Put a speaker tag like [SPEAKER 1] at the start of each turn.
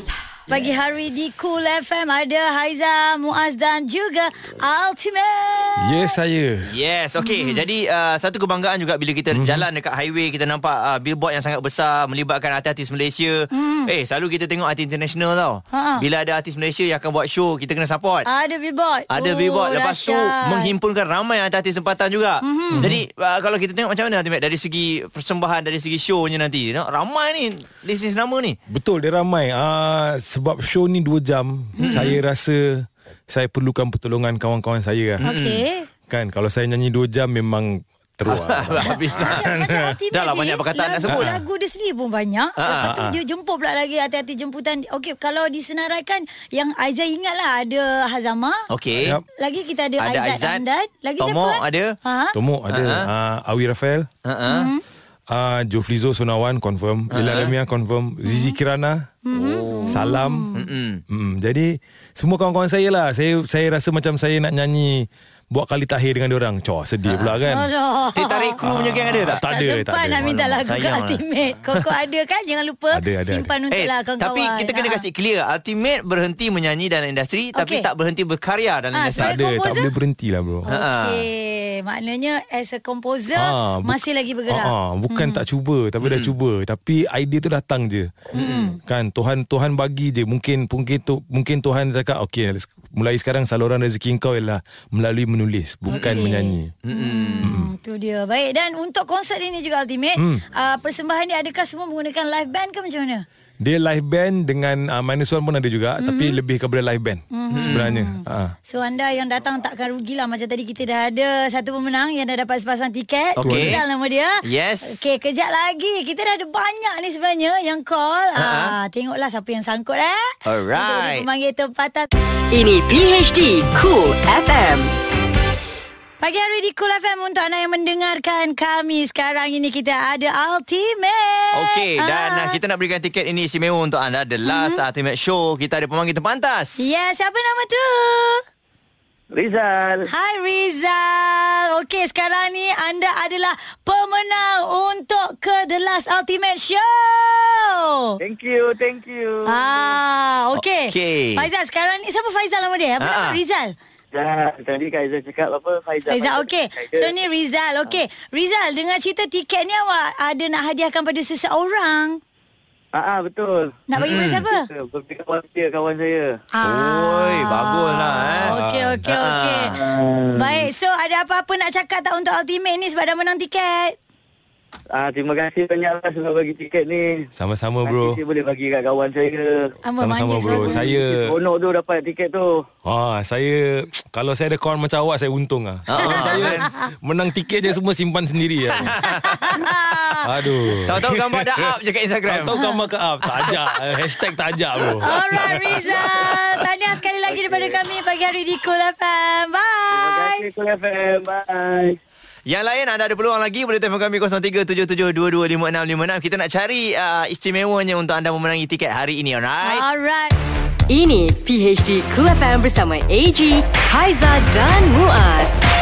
[SPEAKER 1] Pagi hari di Cool FM ada Haiza, Muaz dan juga Ultimate.
[SPEAKER 2] Ya saya
[SPEAKER 3] Yes,
[SPEAKER 1] Mhm.
[SPEAKER 3] okay. Hmm. Jadi uh, satu kebanggaan juga bila kita hmm. jalan dekat highway kita nampak uh, billboard yang sangat besar melibatkan artis-artis Malaysia. Hmm. Eh, selalu kita tengok artis international tau.
[SPEAKER 1] Mhm. Ha.
[SPEAKER 3] Bila ada artis Malaysia yang akan buat show, kita kena support.
[SPEAKER 1] Ada billboard.
[SPEAKER 3] Ada
[SPEAKER 1] Oh,
[SPEAKER 3] billboard Lepas tu
[SPEAKER 1] dahsyat. Mhm.
[SPEAKER 3] Menghimpunkan ramai Artis-artis tempatan juga mm-hmm. Jadi uh, Kalau kita tengok macam mana Ultimate Dari segi Persembahan Dari segi shownya nanti you know, Ramai ni List nama ni
[SPEAKER 2] Betul dia ramai uh, Sebab show ni 2 jam hmm. Saya rasa Saya perlukan pertolongan kawan-kawan saya lah.
[SPEAKER 1] Okey.
[SPEAKER 2] Kan kalau saya nyanyi 2 jam memang teruk lah.
[SPEAKER 3] Habis
[SPEAKER 1] Macam,
[SPEAKER 3] lah
[SPEAKER 1] macam Ultimate
[SPEAKER 3] Dah lah
[SPEAKER 1] ni,
[SPEAKER 3] banyak perkataan nak
[SPEAKER 1] lagu,
[SPEAKER 3] sebut Ah,
[SPEAKER 1] Lagu dia sendiri pun banyak Lepas tu dia jemput pula lagi Hati-hati jemputan Okey kalau disenaraikan Yang Aizah ingat lah Ada Hazama
[SPEAKER 3] Okay
[SPEAKER 2] Yup.
[SPEAKER 1] Lagi kita ada,
[SPEAKER 3] Ada
[SPEAKER 1] Aizat,
[SPEAKER 3] Aizat.
[SPEAKER 1] Andan Lagi
[SPEAKER 3] Tomok
[SPEAKER 1] siapa?
[SPEAKER 3] ada.
[SPEAKER 1] ha?
[SPEAKER 2] Tomok ada uh-huh. uh, Awi Rafael
[SPEAKER 3] uh-huh.
[SPEAKER 1] Mhm.
[SPEAKER 2] uh, Joflizo Sonawan confirm
[SPEAKER 3] Ha,
[SPEAKER 2] uh-huh. Lila Lemia confirm
[SPEAKER 1] Mhm.
[SPEAKER 2] Zizi Kirana oh. Salam
[SPEAKER 3] Mm-mm.
[SPEAKER 2] mm, Jadi Semua kawan-kawan saya lah Saya saya rasa macam saya nak nyanyi Buat kali tahir dengan orang Coh sedih pula kan Ah,
[SPEAKER 1] Aduh.
[SPEAKER 3] Cik tarik kru Ha. punya geng ada tak? Eh,
[SPEAKER 2] tak
[SPEAKER 1] Tak
[SPEAKER 2] ada
[SPEAKER 1] sempat
[SPEAKER 2] tak ada.
[SPEAKER 1] nak minta lagu kat
[SPEAKER 3] Sayang lah.
[SPEAKER 1] Ultimate Koko ada kan Jangan lupa
[SPEAKER 2] Ada, ada, ada.
[SPEAKER 1] Simpan untuk
[SPEAKER 3] Eh,
[SPEAKER 1] lah kawan-kawan
[SPEAKER 3] tapi kita kena
[SPEAKER 1] Ha.
[SPEAKER 3] kasih clear Ultimate berhenti menyanyi dalam industri okay. Tapi
[SPEAKER 1] Okey.
[SPEAKER 3] tak berhenti berkarya dalam
[SPEAKER 1] Ah,
[SPEAKER 3] industri
[SPEAKER 2] Tak ada Tak
[SPEAKER 1] composer? Ha.
[SPEAKER 2] boleh berhenti lah bro
[SPEAKER 1] Okey Maknanya as a composer
[SPEAKER 2] Ah, buk-
[SPEAKER 1] Masih lagi bergerak Hmm.
[SPEAKER 2] Ah, ah, bukan tak cuba tapi dah cuba tapi idea tu datang je.
[SPEAKER 1] Hmm.
[SPEAKER 2] Kan Tuhan Tuhan bagi je mungkin mungkin tu mungkin Tuhan cakap okey mulai sekarang saluran rezeki kau ialah melalui menulis bukan
[SPEAKER 1] Okey.
[SPEAKER 2] menyanyi.
[SPEAKER 1] Hmm, tu dia. Baik dan untuk konsert ini juga Ultimate, hmm. uh, persembahan ni adakah semua menggunakan live band ke macam mana?
[SPEAKER 2] Dia live band dengan uh, minus one pun ada juga
[SPEAKER 1] Hmm.
[SPEAKER 2] tapi lebih kepada live band sebenarnya. Ah.
[SPEAKER 1] So anda yang datang takkan rugilah Macam tadi kita dah ada Satu pemenang yang dah dapat sepasang tiket
[SPEAKER 3] Okey.
[SPEAKER 1] Kenal nama dia
[SPEAKER 3] Yes.
[SPEAKER 1] Okey kejap lagi Kita dah ada banyak ni sebenarnya Yang call uh-huh. ah, Tengoklah siapa yang sangkut eh
[SPEAKER 3] Alright.
[SPEAKER 1] Untuk jadi pemanggil tempatan
[SPEAKER 4] Ini PHD Cool FM
[SPEAKER 1] Pagi hari di Cool FM Untuk anda yang mendengarkan kami Sekarang ini kita ada Ultimate
[SPEAKER 3] Okey dan
[SPEAKER 1] Ah. Mhm.
[SPEAKER 3] ah. kita nak berikan tiket ini istimewa untuk anda The Last mm-hmm. Ultimate Show Kita ada pemanggil terpantas
[SPEAKER 1] Ya, siapa nama tu? Rizal. Hai Rizal. Okey, sekarang ni anda adalah pemenang untuk ke The Last Ultimate Show.
[SPEAKER 5] Thank you, thank you.
[SPEAKER 1] Ah, okey.
[SPEAKER 3] Okey.
[SPEAKER 1] Faizal sekarang ni siapa Faizal nama dia? Apa
[SPEAKER 3] Ah,
[SPEAKER 1] nama
[SPEAKER 3] ah.
[SPEAKER 1] Rizal?
[SPEAKER 5] Dah, tadi Kak Aizah cakap apa? Faizal.
[SPEAKER 1] Faizal, okey.
[SPEAKER 5] Faizal.
[SPEAKER 1] So ni Rizal, okey. Rizal, dengar cerita tiket ni awak ada nak hadiahkan pada seseorang.
[SPEAKER 5] Ah, ah, betul.
[SPEAKER 1] Nak bagi
[SPEAKER 3] Hmm.
[SPEAKER 1] pada siapa?
[SPEAKER 5] Berarti kawan dia, kawan saya.
[SPEAKER 3] Oi, baguslah eh.
[SPEAKER 1] Okey, okey,
[SPEAKER 3] Ah.
[SPEAKER 1] okey. Baik, so ada apa-apa nak cakap tak untuk Ultimate ni sebab dah menang tiket?
[SPEAKER 5] Ah, terima kasih banyaklah sebab bagi tiket ni.
[SPEAKER 2] Sama-sama bro.
[SPEAKER 5] Nanti saya boleh bagi kat kawan saya.
[SPEAKER 1] Amat
[SPEAKER 2] Sama-sama,
[SPEAKER 1] manja
[SPEAKER 2] bro.
[SPEAKER 1] sangat.
[SPEAKER 2] Oh. Saya- Ya.
[SPEAKER 5] Seronok tu dapat tiket tu.
[SPEAKER 2] Ah, saya kalau saya ada kawan macam awak saya untung ah. saya menang tiket je semua simpan sendiri ah. Aduh.
[SPEAKER 3] Tahu-tahu gambar dah up je kat Instagram.
[SPEAKER 2] Tahu gambar ke up Tak ajak Ah, Hashtag tak ajak bro
[SPEAKER 1] Alright Rizal Tahniah sekali lagi daripada kami Pagi hari di Cool FM
[SPEAKER 5] Terima
[SPEAKER 1] Bye
[SPEAKER 5] kasih, Kul FM. Bye.
[SPEAKER 3] Yang lain anda ada peluang lagi boleh telefon kami 0377225656. Kita nak cari uh, istimewanya untuk anda memenangi tiket hari ini, alright?
[SPEAKER 1] Alright
[SPEAKER 4] Ini PHD Cool FM bersama AG Haiza dan Muaz